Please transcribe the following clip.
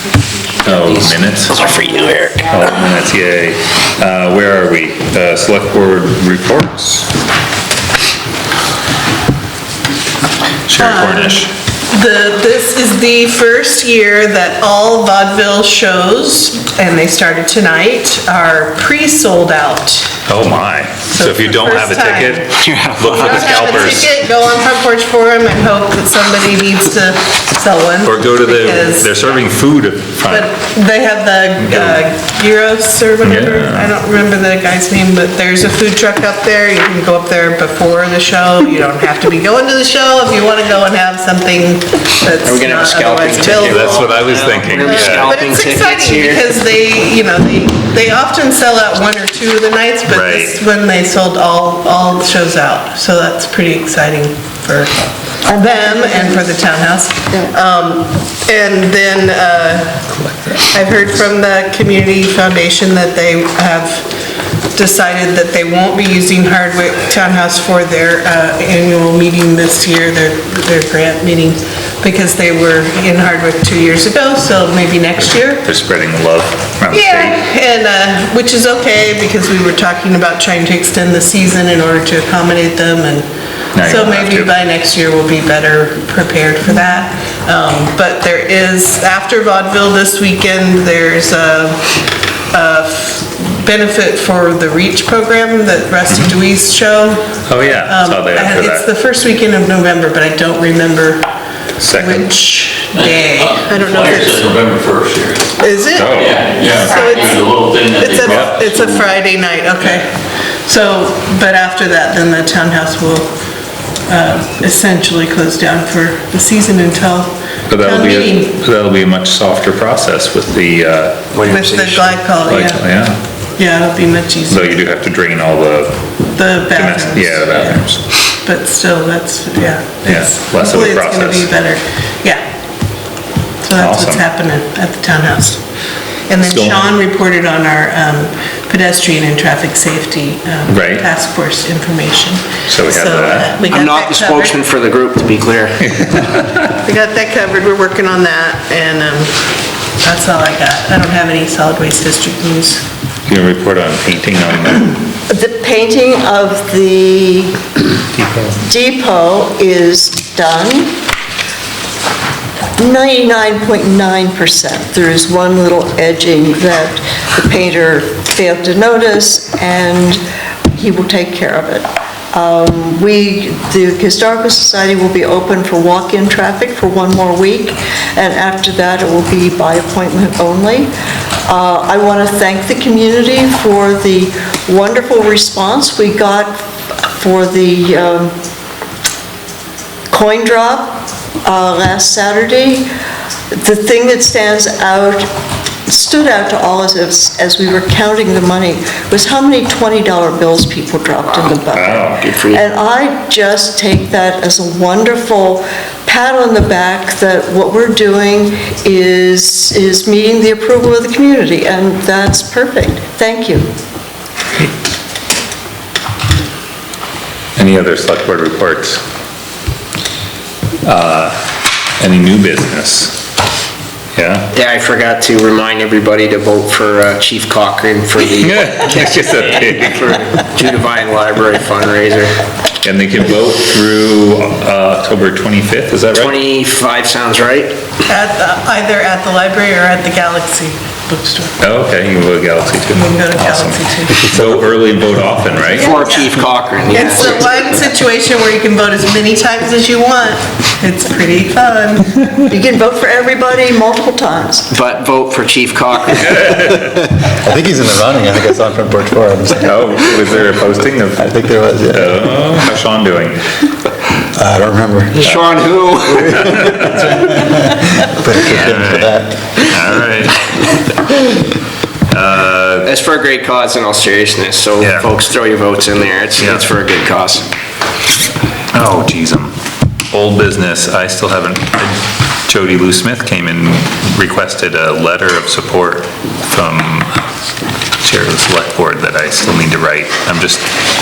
Oh, These- minutes? Those are for you, Eric. Oh, minutes, yay. Uh, Where are we? Uh, Select Board reports. Sherry Um, Cornish. The, this is the first year that all vaudeville shows, and they started tonight, are pre-sold out. Oh, my. So if you don't have a First time. ticket, look for the Don't have a scalpers. ticket, go on Front Porch Forum and hope that somebody needs to sell one. Or go to the, because- they're serving food at But front. they have the uh, gyros or whatever, Yeah. I don't remember the guy's name, but there's a food truck up there, you can go up there before the show, you don't have to be going to the show if you wanna go and have something that's Are we gonna have a not scalping otherwise ticket? available. That's what I was thinking, We're gonna yeah. scalp But it's Scalping tickets exciting here. because they, you know, they, they often sell out one or two of the nights, but this Right. one they sold all, all shows out. So that's pretty exciting for them and for the townhouse. Um, And then uh, I've heard from the community foundation that they have decided that they won't be using Hardwick Townhouse for their uh, annual meeting this year, their, their grant meeting, because they were in Hardwick two years ago, so maybe next year. They're spreading the love around the Yeah, state. and, uh, which is okay, because we were talking about trying to extend the season in order to accommodate them, and Now you so don't have maybe to. by next year we'll be better prepared for that. Um, But there is, after vaudeville this weekend, there's a a benefit for the REACH program, that Rusty Dewey's show. Oh, yeah, Um, saw they had for It's the that. first weekend of November, but I don't remember Second. which day. I don't know. Flyers if says November 1st here. it's- Is it? Oh. Yeah, yeah. So it's- There's a little thing that It's they a, brought. it's a Friday night, okay. So, but after that, then the townhouse will uh, essentially close down for the season until But that'll town be, a- meeting that'll be a much softer process with the, uh, with the glycol, like, Oh, yeah. yeah. Yeah, it'll be much Though easier, you do have to drain all the the Domestic, bathrooms. yeah, the bathrooms. But still, that's, yeah. Yeah, it's- less of a Hopefully, it's gonna be process. better, yeah. So that's what's Awesome. happening at the townhouse. And then Still- Sean reported on our um, pedestrian and traffic safety um, Right. task force information. So we have that. uh, we got I'm not that the covered. spokesman for the group, to be clear. We got that covered, we're working on that, and um, that's all I got. I don't have any solid waste district news. You know, report on painting on the The painting of the depot is done. 99.9%. There is one little edging that the painter failed to notice, and he will take care of it. Um, We, the Historical Society will be open for walk-in traffic for one more week, and after that, it will be by appointment only. Uh, I want to thank the community for the wonderful response we got for the um, coin drop uh, last Saturday. The thing that stands out, stood out to all of us as we were counting the money, was how many $20 bills people dropped in the bucket. Good for you. And I just take that as a wonderful pat on the back that what we're doing is, is meeting the approval of the community, and that's perfect. Thank you. Any other select board reports? Uh, Any new business? Yeah? Yeah, I forgot to remind everybody to vote for uh, Chief Cochran for the It's just a pig. for Judavine Library fundraiser. And they can vote through uh, October 25th, is that right? 25 sounds right? At, the- either at the library or at the Galaxy bookstore. Oh, okay, you can vote Galaxy too. We can go to Awesome. Galaxy too. Vote early, vote often, right? For Chief Cochran, yeah. It's the one situation where you can vote as many times as you want. It's pretty fun. You can vote for everybody multiple times. But vote for Chief Cochran. I think he's in the running, I think I saw him from Porch Forum. Oh, was there a posting of, I think there was, yeah. oh, how's Sean doing? I don't remember, Sean who? but it could have been for that. All right, That's for a great cause in all seriousness, so Yeah. folks, throw your votes in there. It's, Yeah. it's for a good cause. oh, geez, um, old business, I still haven't, Jody Lou Smith came and requested a letter of support from Chair of the Select Board that I still need to write. I'm just